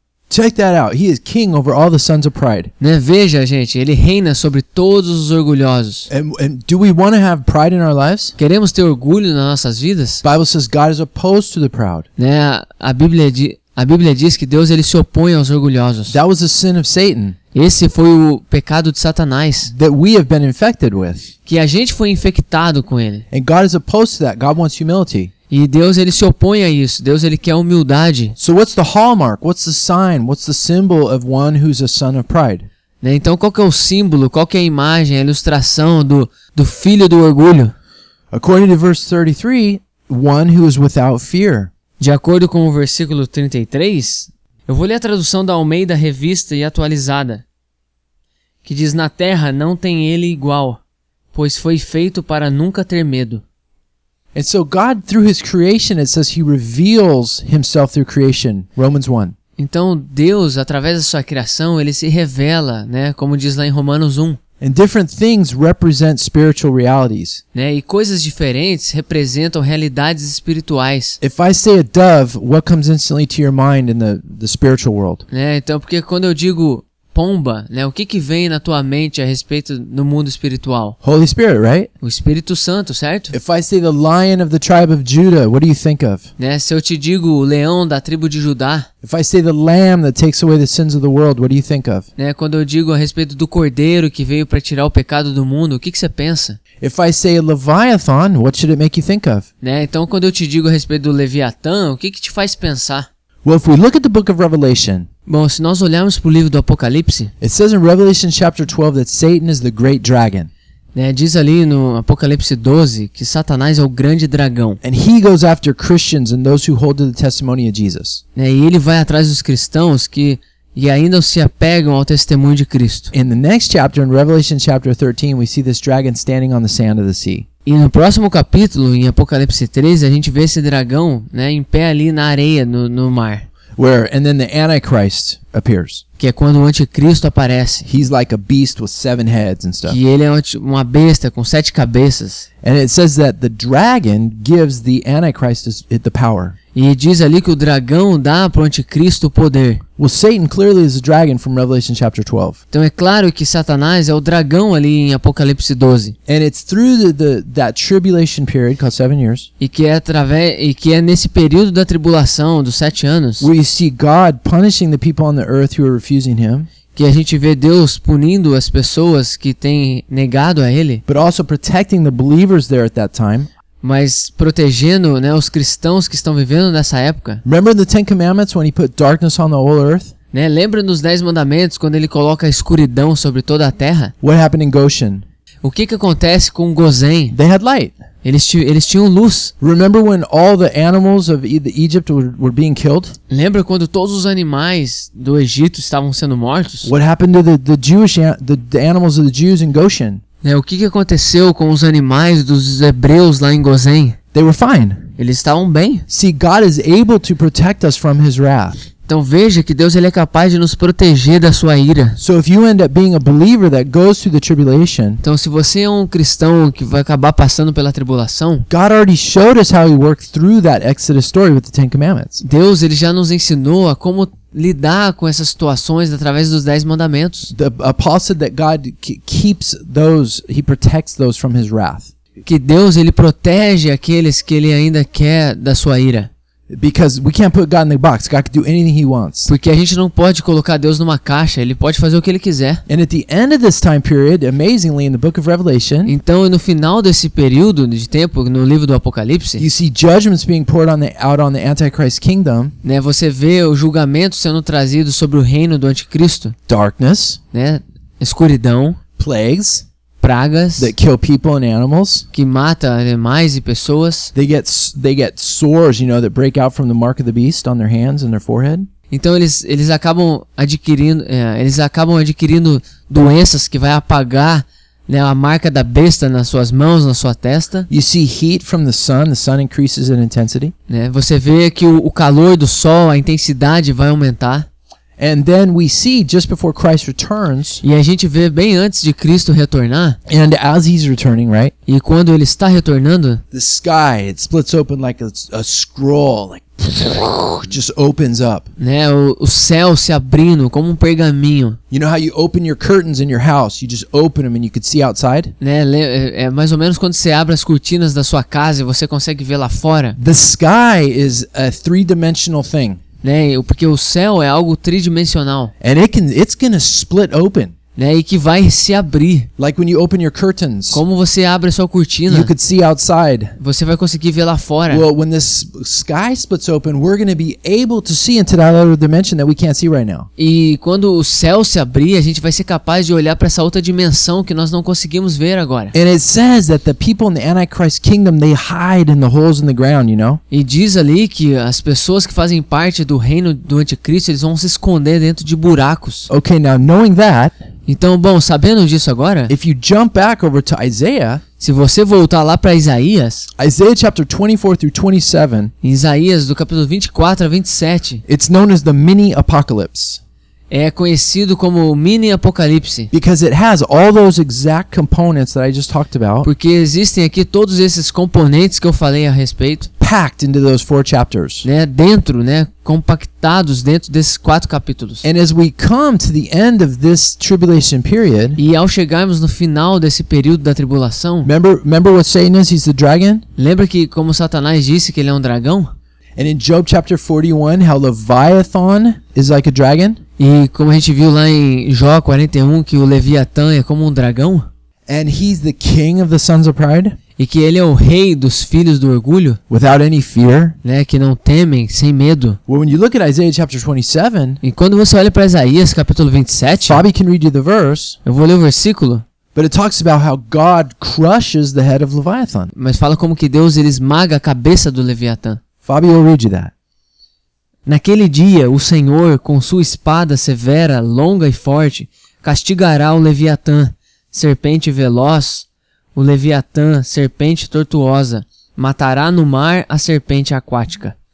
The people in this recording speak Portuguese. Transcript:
Check that out. He is king over all the sons of pride. Né? Veja, gente, ele reina sobre todos os orgulhosos. And, and do we want to have pride in our lives? Queremos ter orgulho nas nossas vidas? Bible says God is opposed to the proud. Né? a- A Bíblia, di- a Bíblia diz que Deus ele se opõe aos orgulhosos. That was a sin of Satan Esse foi o pecado de Satanás, that we have been infected with. que a gente foi infectado com ele. And God is opposed to that. God wants humility. E Deus ele se opõe a isso. Deus ele quer humildade, So what's the hallmark? What's the sign? What's the symbol of one who's a son of pride? né? Então qual que é o símbolo, qual que é a imagem, a ilustração do do filho do orgulho? According to verse 33, one who is without fear. De acordo com o versículo 33, eu vou ler a tradução da Almeida Revista e Atualizada, que diz: Na terra não tem ele igual, pois foi feito para nunca ter medo. And so God through his creation it says he reveals himself through creation. Romans 1. Então Deus, através da sua criação, ele se revela, né, como diz lá em Romanos 1, And different things represent spiritual realities. né? E coisas diferentes representam realidades espirituais, If I say a dove, what comes instantly to your mind in the, the spiritual world? né? Então, porque quando eu digo pomba, né, o que que vem na tua mente a respeito do mundo espiritual? Holy Spirit, right? O Espírito Santo, certo? If I say the lion of the tribe of Judah, what do you think of? Né? Se eu te digo o leão da tribo de Judá, If I say the lamb that takes away the sins of the world, what do you think of? né, quando eu digo a respeito do cordeiro que veio para tirar o pecado do mundo, o que que você pensa? If I say a leviathan, what should it make you think of? Né? Então, quando eu te digo a respeito do Leviatã, o que que te faz pensar? Well, if we look at the book of Revelation, Bom, se nós olharmos para o livro do Apocalipse, it says in Revelation chapter 12 that Satan is the great dragon, né, diz ali no Apocalipse 12 que Satanás é o grande dragão, and he goes after Christians and those who hold to the testimony of Jesus. né, e ele vai atrás dos cristãos que e ainda se apegam ao testemunho de Cristo. In the next chapter, in Revelation chapter 13, we see this dragon standing on the sand of the sea. E no próximo capítulo, em Apocalipse 13, a gente vê esse dragão né, em pé ali na areia, no, no mar. where and then the antichrist appears que é quando o anticristo aparece. he's like a beast with seven heads and stuff Que ele é um anti- uma besta com sete cabeças. and it says that the dragon gives the antichrist his, it- the power E diz ali que o dragão dá pro anticristo o poder. well satan clearly is a dragon from revelation chapter 12 Então é claro que Satanás é o dragão ali em Apocalipse 12. and it's through the, the that tribulation period called seven years E que, é através, e que é nesse período da tribulação, dos sete anos, where you see god punishing the people on the earth who are refusing him que a gente vê Deus punindo as pessoas que têm negado a Ele, but also protecting the believers there at that time mas protegendo né, os cristãos que estão vivendo nessa época. remember the ten commandments when he put darkness on the whole earth Né? Lembra nos Dez Mandamentos, quando Ele coloca a escuridão sobre toda a terra? what happened in goshen O que, que acontece com Gozém? they had light Eles, ti- eles tinham luz. Remember when all the animals of E- the Egypt were, were being killed? Lembra quando todos os animais do Egito estavam sendo mortos? What happened to the, the Jewish an- the, the animals of the Jews in Goshen? Né, o que, que aconteceu com os animais dos hebreus lá em Gozém? They were fine. Eles estavam bem. See, God is able to protect us from his wrath. Então veja que Deus ele é capaz de nos proteger da sua ira. So if you end up being a believer that goes through the tribulation, Então, se você é um cristão que vai acabar passando pela tribulação, God already showed us how he worked through that Exodus story with the 10 commandments. Deus ele já nos ensinou a como lidar com essas situações através dos dez mandamentos, The apostle said that God ke- keeps those, he protects those from his wrath. que Deus ele protege aqueles que ele ainda quer da sua ira, Because we can't put God in the box. God can do anything he wants. porque a gente não pode colocar Deus numa caixa, ele pode fazer o que ele quiser. And at the end of this time period, amazingly in the book of Revelation, Então, no final desse período de tempo, no livro do Apocalipse, you see judgments being poured on the out on the antichrist kingdom né, você vê o julgamento sendo trazido sobre o reino do anticristo, darkness né? Escuridão, plagues pragas that kill people and animals que mata animais e pessoas. they get s- they get sores you know that break out from the mark of the beast on their hands and their forehead Então eles, eles acabam adquirindo é, eles acabam adquirindo doenças que vai apagar né, a marca da besta nas suas mãos, na sua testa. you see heat from the sun the sun increases in intensity né? Você vê que o, o calor do sol, a intensidade vai aumentar. and then we see just before christ returns E a gente vê bem antes de Cristo retornar and as he's returning right e quando ele está retornando, the sky it splits open like a, a scroll like just opens up né, o, o céu se abrindo como um pergaminho. you know how you open your curtains in your house you just open them and you could see outside Né, Le- é, é mais ou menos quando você abre as cortinas da sua casa e você consegue ver lá fora, The sky is a three-dimensional thing, né? e- Porque o céu é algo tridimensional, and it can it's gonna split open. né? E que vai se abrir. Like when you open your curtains, Como você abre a sua cortina, you could see outside. você vai conseguir ver lá fora. Well, when this sky splits open, we're gonna be able to see into that other dimension that we can't see right now. E quando o céu se abrir, a gente vai ser capaz de olhar para essa outra dimensão que nós não conseguimos ver agora. And it says that the people in the Antichrist kingdom they hide in the holes in the ground. You know, E diz ali que as pessoas que fazem parte do reino do anticristo, eles vão se esconder dentro de buracos. okay. Now knowing that, Então, bom, sabendo disso agora, if you jump back over to Isaiah, se você voltar lá para Isaías, Isaiah chapter 24 through 27, em Isaías do capítulo 24 a 27, it's known as the mini apocalypse. é conhecido como o mini apocalipse, because it has all those exact components that I just talked about porque existem aqui todos esses componentes que eu falei a respeito. packed into those four chapters. né, dentro, né, compactados dentro desses quatro capítulos. And as we come to the end of this tribulation period, E ao chegarmos no final desse período da tribulação, remember remember what Satan is? He's the dragon. lembra que como Satanás disse que ele é um dragão? And in Job chapter 41, how Leviathan is like a dragon E como a gente viu lá em Jó 41 que o Leviatã é como um dragão and he's the king of the sons of pride e que ele é o rei dos filhos do orgulho, without any fear. né, que não temem, sem medo. Well, when you look at Isaiah chapter 27, E quando você olha para Isaías capítulo 27, Bobby can read you the verse, eu vou ler o versículo, but it talks about how God crushes the head of Leviathan. mas fala como que Deus ele esmaga a cabeça do Leviatã. Bobby will read you that. Naquele dia, o Senhor, com sua espada severa, longa e forte, castigará o Leviatã, serpente veloz, o Leviatã, serpente tortuosa, matará no mar a serpente aquática.